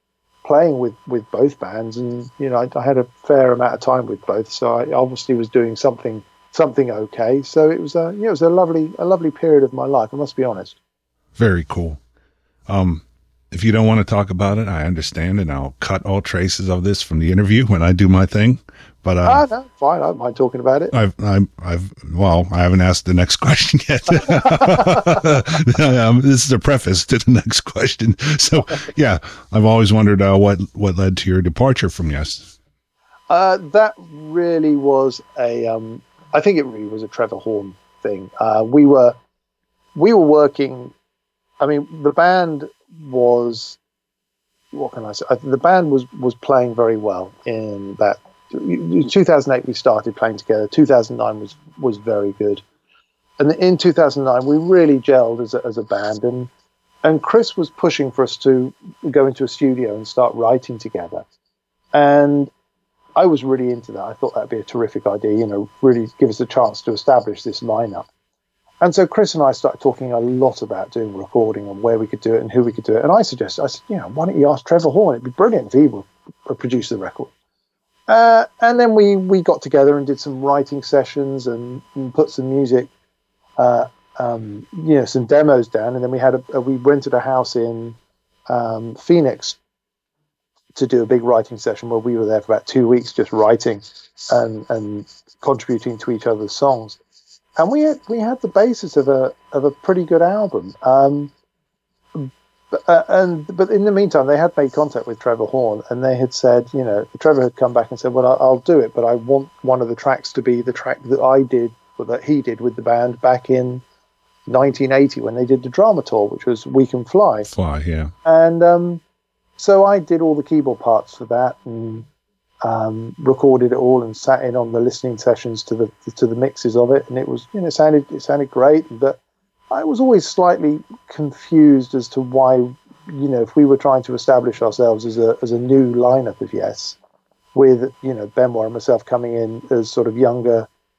playing with with both bands, and you know I, I had a fair amount of time with both, so I obviously was doing something something okay. So it was a yeah, it was a lovely a lovely period of my life. I must be honest. Very cool. Um, if you don't want to talk about it, I understand, and I'll cut all traces of this from the interview when I do my thing. But uh, ah, no, fine. I don't mind talking about it. I've, I'm, I've, well, I haven't asked the next question yet. um, this is a preface to the next question. So, yeah, I've always wondered uh, what what led to your departure from Yes. Uh, that really was a. Um, I think it really was a Trevor Horn thing. Uh, we were, we were working. I mean, the band was. What can I say? Uh, The band was was playing very well in that 2008 we started playing together. 2009 was was very good. And in 2009 we really gelled as a, as a band. And and chris was pushing for us to go into a studio and start writing together. And i was really into that. I thought that'd be a terrific idea you know really give us a chance to establish this lineup and so chris and i started talking a lot about doing recording and where we could do it and who we could do it and i suggested i said you know why don't you ask trevor horn it'd be brilliant if he would produce the record uh, and then we we got together and did some writing sessions and, and put some music, uh, um, you know, some demos down. And then we had a, we rented a house in um, Phoenix to do a big writing session where we were there for about two weeks just writing and and contributing to each other's songs. And we had we had the basis of a of a pretty good album. Um, but, uh, and but in the meantime, they had made contact with Trevor Horn, and they had said, you know, Trevor had come back and said, "Well, I'll, I'll do it, but I want one of the tracks to be the track that I did, or that he did with the band back in 1980 when they did the drama tour, which was We Can Fly." Fly, yeah. And um, so I did all the keyboard parts for that and um, recorded it all and sat in on the listening sessions to the to the mixes of it, and it was, you know, it sounded it sounded great, but I was always slightly confused as to why, you know, if we were trying to establish ourselves as a as a new lineup of Yes, with you know Benoit and myself coming in as sort of younger